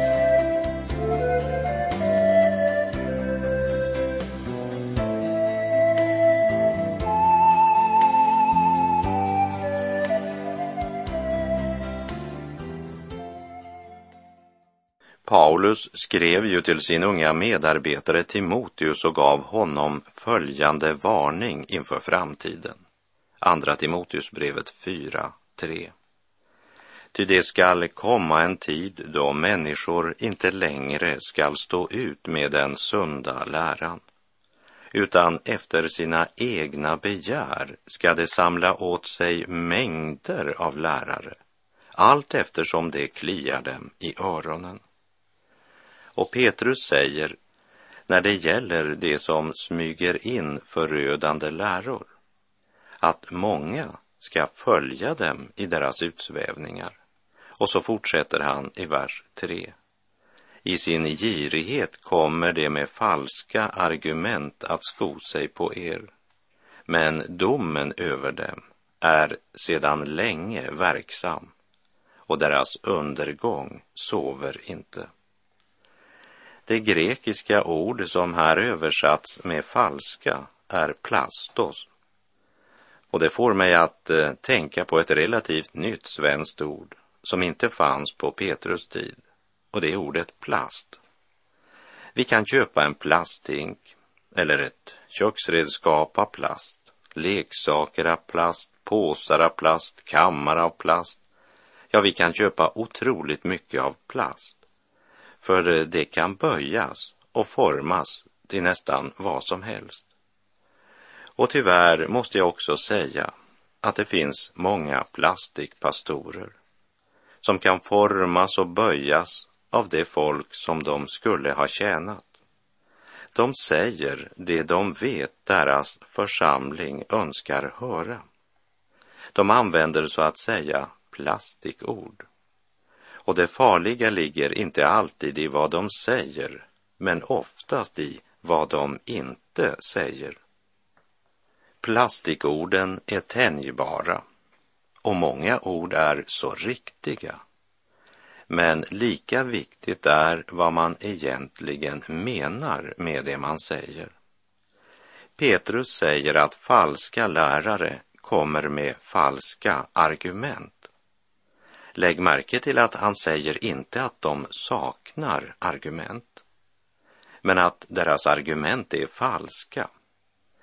Paulus skrev ju till sin unga medarbetare Timoteus och gav honom följande varning inför framtiden. Andra Timoteusbrevet 4, 3. Ty det skall komma en tid då människor inte längre skall stå ut med den sunda läran, utan efter sina egna begär ska de samla åt sig mängder av lärare, allt eftersom det kliar dem i öronen. Och Petrus säger, när det gäller det som smyger in förödande läror, att många ska följa dem i deras utsvävningar. Och så fortsätter han i vers 3. I sin girighet kommer det med falska argument att sko sig på er, men domen över dem är sedan länge verksam och deras undergång sover inte. Det grekiska ord som här översatts med falska är plastos. Och det får mig att eh, tänka på ett relativt nytt svenskt ord som inte fanns på Petrus tid. Och det är ordet plast. Vi kan köpa en plasthink eller ett köksredskap av plast, leksaker av plast, påsar av plast, kammar av plast. Ja, vi kan köpa otroligt mycket av plast. För eh, det kan böjas och formas till nästan vad som helst. Och tyvärr måste jag också säga att det finns många plastikpastorer som kan formas och böjas av det folk som de skulle ha tjänat. De säger det de vet deras församling önskar höra. De använder så att säga plastikord. Och det farliga ligger inte alltid i vad de säger, men oftast i vad de inte säger. Plastikorden är tänjbara och många ord är så riktiga. Men lika viktigt är vad man egentligen menar med det man säger. Petrus säger att falska lärare kommer med falska argument. Lägg märke till att han säger inte att de saknar argument, men att deras argument är falska.